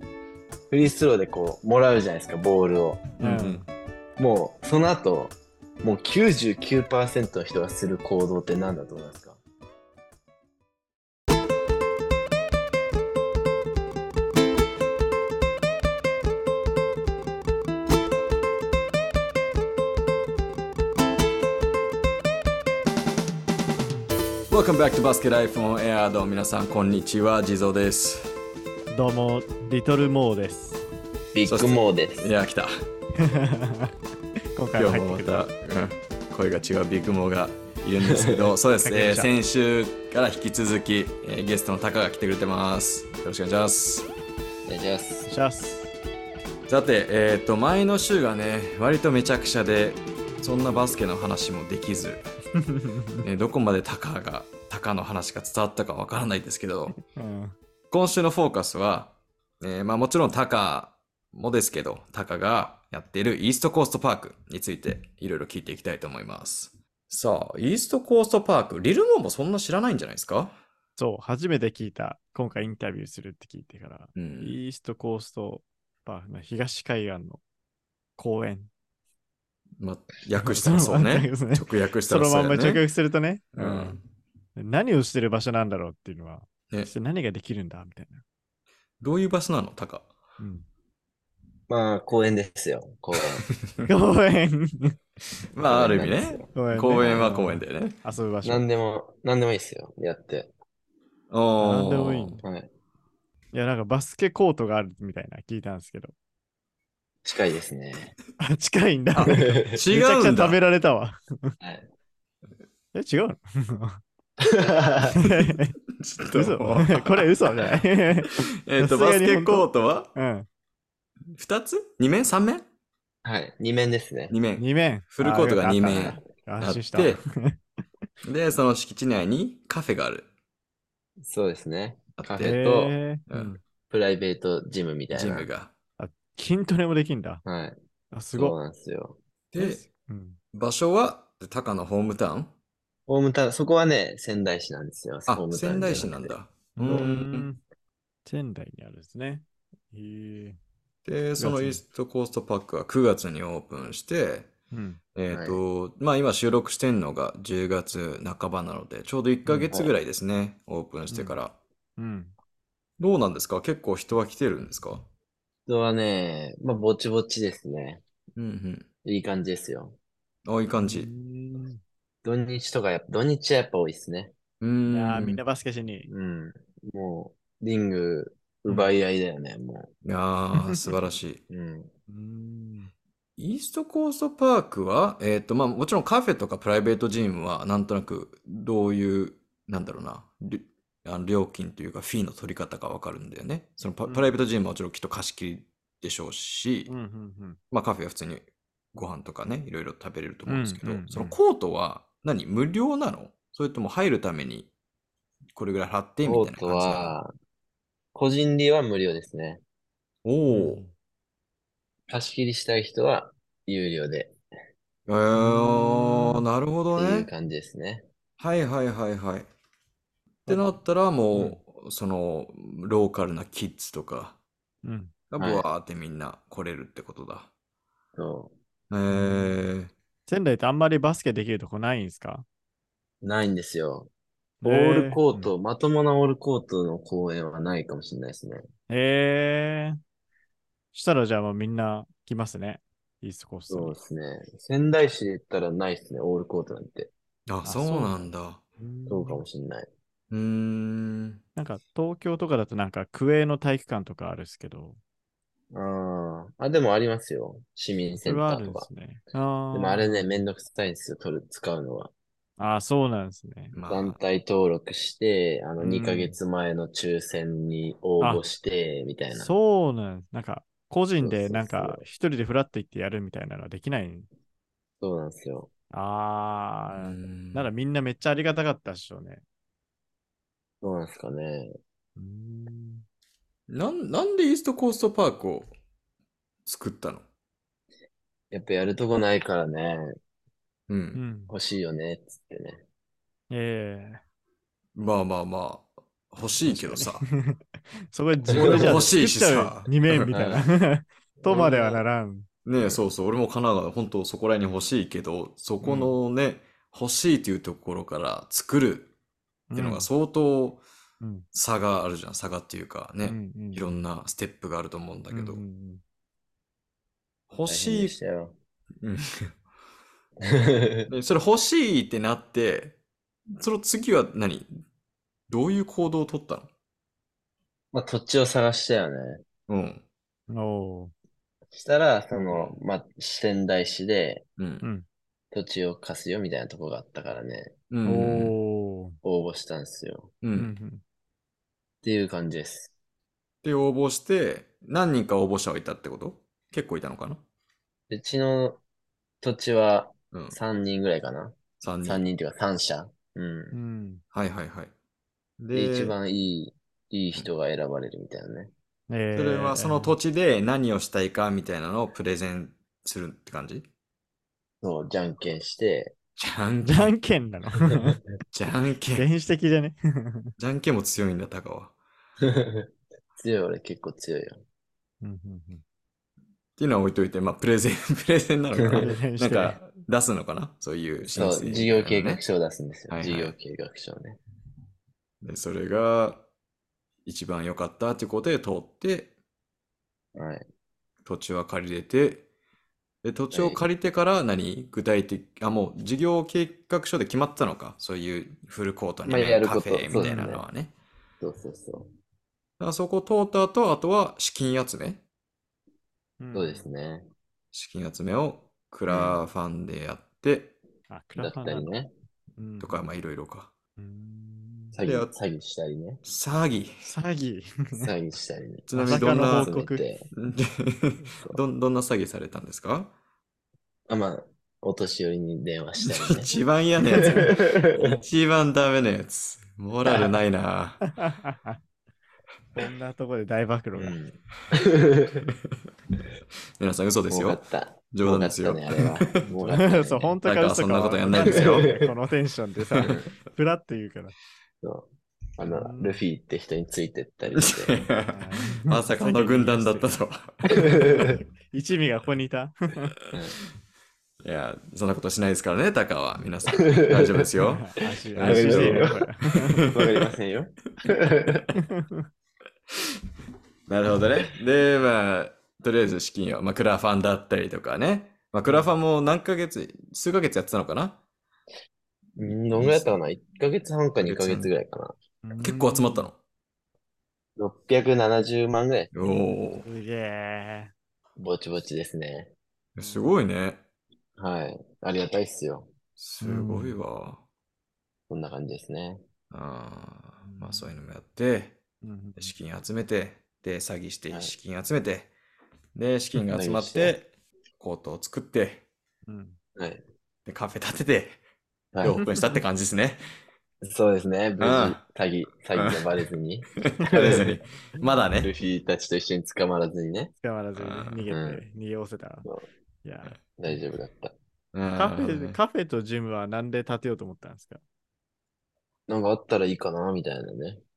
フリースローでこう、もらうじゃないですか、ボールを。ううんんうん。もう、その後、もう99%の人がする行動って何だと思いますか Welcome back to Basket Life on Air どうも皆さん、こんにちは、地蔵です。どうも、リトルモーです。ビッグモーでいす。や、来た。今回今は日入もっまてくた、る。うん声が違うビッグモーがいるんですけど、そうですね、叫びました先週から引き続き、えーゲストのタカが来てくれてます。よろしくお願いします。お願いします。シャス。さて、えっ、と、前の週がね、割とめちゃくちゃで、そんなバスケの話もでき ず、ね、どこまでタカが、タカの話が伝わったかわからないですけど、うん。今週のフォーカスは、えーまあもちろんタカもですけど、タカがやっているイーストコーストパークについていろいろ聞いていきたいと思います。さあ、イーストコーストパーク、リルモンもそんな知らないんじゃないですかそう、初めて聞いた。今回インタビューするって聞いてから。うん。イーストコーストパークの東海岸の公園。。まあ、訳したらそうね そうね直訳したそらのそうまやね。んま直訳するとね。う。ん。何をしてる場所なんだろうっていうのは、ねそして何ができるんだみたいな。どういう場所なのタカ。うん、まあ、公園ですよ、公園。公園 まあ、ある意味公園なんですね。よ。公園ね公園は公園だよね。遊ぶ場所。何でも、何でもいいですよ、やって。おーなんでもいいんはい。いや、なんかバスケコートがあるみたいな聞いたんですけど。近いです ね。あ、近いんだ。あめち違ゃくうちゃんだ食。べられたわ。はい。え、違うのちょっと嘘もう これ嘘じゃないえっと、さバすがスにケコートはうん。 2つ ?2 面 ?3 面はい。二面ですね。 ?2 面。 2面。フルコートが2あよか面っあたっ安て心した。 う、で、その敷地内にカフェがある。そうですね。あってカフえェと、うーんプライベートジムみたいな。ジムが。筋トレもできんだ。はい。あ、すそうごい。なんですよ。で、うん、場所は、タカのホームタウンホームタウン、そこはね、仙台市なんですよ。ホーあ、ムタウン仙じゃく台て市なん。だ。ううーーん。ん。仙台にあるんですね。へーで、そのイーストコーストパックは9月にオープンして、うん。えっと、まあ今収録してんのが10月半ばなので、ちょうど1ヶ月ぐらいですね、オープンしてから。うん。どうなんですか結構人は来てるんですか人はね、まあ、ぼちぼちですね。うんいい感じですよ。うん。あ、いい感うじ。ん土日とかやっぱ、土日はやっぱ多いですね。ういん。やーみんなバスケしに。うん。もう、リング奪い合いだよね、もいやー素晴らしい。う。うん。うん。イーストコーストパークは、えっ、と、まあ、もちろんカフェとかプライベートジムは、なんとなく、どういう、なんだろうな、りあの料金というか、フィーの取り方がわかるんだよね。そのパうんプライベートジムはもちろんきっと貸し切りでしょうし、うんうんうん。まあ、カフェは普通にご飯とかね、いろいろ食べれると思うんですけど、うんうんうんそのコートは何、無料なのそれとも入るために、これぐらい払ってみたいコなー感じトなのは、個人利は無料ですね。おお、貸し切りしたい人は、有料で、えー、なるほってどね。いう感じですね。はいはいはいはい。ってなったらもう、そのローカルなキッズとかうん。がブはいワーってみんな来れるってことだ。そへえ仙台ってあんまりバスケできるとこないんですかう。ないんですよ。オねールコート、まともなオールコートの公演はないかもしれないですね。へえー。したらじゃあもうみんな来ますね。イーストコーストそうにですね。仙台市で言ったらないですね、オールコートなんて。あ、あそうなんだ。うんそうかもしれない。うーん。なんか東京とかだとなんか区営の体育館とかあるんですけど、ああ。あ、でもありますよ。市民そセンれタはあーるとんでかす。ね。あでもあれね、めんどくさいんですよ、取る、使うのは。ああ、そうなんですね。ま団あ、体登録して、あの、うん2ヶ月前の抽選に応募して、みたいな。そうなんです。なんか個人そうそうでそうなんか一人でフラッと行ってやるみたいなのはできない。そうなんですよ。あうあ、んならみんなめっちゃありがたかったっしょうね。どうなんですかね。うんなん、なんでイーストコーストパークを作ったのやっぱやるとこないからね、う。うんん。欲しいよね、つってね。ええまあまあまあ、欲しいけどさ。 そこで自分でじゃあ欲し作いっしちゃさう2面みたい な。 とまではならん。ねえ、そうそう、俺も神奈川、本当そこら辺に欲しいけど、そこのね、欲しいっていうところから作るっていうのが相当うん差があるじゃん。差がっていうかね、うんいろんなステップがあると思うんだけど、うんうん欲しい大変で、したよ。 うん ねそれ欲しいってなって、その次は何どういう行動を取ったまあ、土地を探したよね。のうん。うんおしたら、その、まあ、仙台市でうん。土地を貸すよみたいなとこがあったからね、うーん。お応募したんですよ。うん。ー。うんっていう感じです。で、応募して、何人か応募者はいたってこと結構いたのかなうちの土地はうん。 3人ぐらいかな。 3人。 3人っていうか3社。う。うんん。はいはいはい。で、で、一番いい、いい人が選ばれるみたいなね。ええそれはその土地で何をしたいかみたいなのをプレゼンするって感じそう、じゃんけんして、 じゃんけじゃん、んけ んなの。原じゃんけん。始的でね。じゃんけんも強いんだ、高は。っ強い俺結構強いよ。うんうんうんていうのは置いといて、まあ、プレゼン、 プレゼンなのかな練な習んか、出すのかなそういう申そう、請みた事いな業のね計画書を出すんですよ。はいはい事業計画書をね。で、それが、一番良かったっていうことで通って、はい。土地は借りれて、で、土地を借りてから何具体的、あ、もう事業計画書で決まったのかそういうフルコートに、まあやるカこフとェみたいなのはね。そうそうそだからそこ通った後、あとは資金集め。う。そうです。ね。資金集めをクラファンでやって、あ、クだラっファたりンね。なんだとか、。まあいろいろか。うん詐で欺あ、詐欺したりね。詐欺。詐 欺。詐欺したりね。ちなみまにさどかんのな報、告集めてどんどんな詐欺されたんです かあ、まあ、お年寄りに電話したりね。一番嫌な やつ。一番ダメなやつ。モラルないな。こんなとこで大暴露うが。ん皆さん嘘です儲かっよ。た。冗談ですよ。儲か ったね、あれは。儲かったね そう、本当か嘘かなんかそんなことやんない。ですよわかんないこのテンションでさ、フラって言うから。そうあの、ルフィって人についてったりして うん まさかの軍団だったと。 一味がここにいた。いや、そんなことしないですからね、タカは。皆さん、大丈夫です よ。安心安心していいよこれわかりませんよ。なるほどね。で、まあ、とりあえず資金を、まあ、クラファンだったりとかね。まあ、クラファンも何ヶ月、数ヶ月やってたのかなうんどんぐらいだったかな ?1 ヶ月半か2ヶ月ぐらいか結構集まったの。な。670万ぐらい、おすげえ。ぼちぼちですね。お、すごいね。はい。ありがたいっすよ。すごいわ。こんな感じですね。あーまあ、そういうのもやって、うん資金集めて、で、詐欺してはい資金集めて、で、資金が集まっお願いて、コートを作って、うんはい。で、カフェ建てて、はで、いオープンしたって感じで すね。そうですね。無事、うん詐欺、詐欺がバレずに、別にまだルね。フィたちと一緒に捕まらずにね、捕まらずにうん逃げうて、逃げおせたらそ。いや、大丈夫だった。カカフェ、カフェとジムはなんで建てようと思ったんですかなんかあったらいいかな、みたいなね。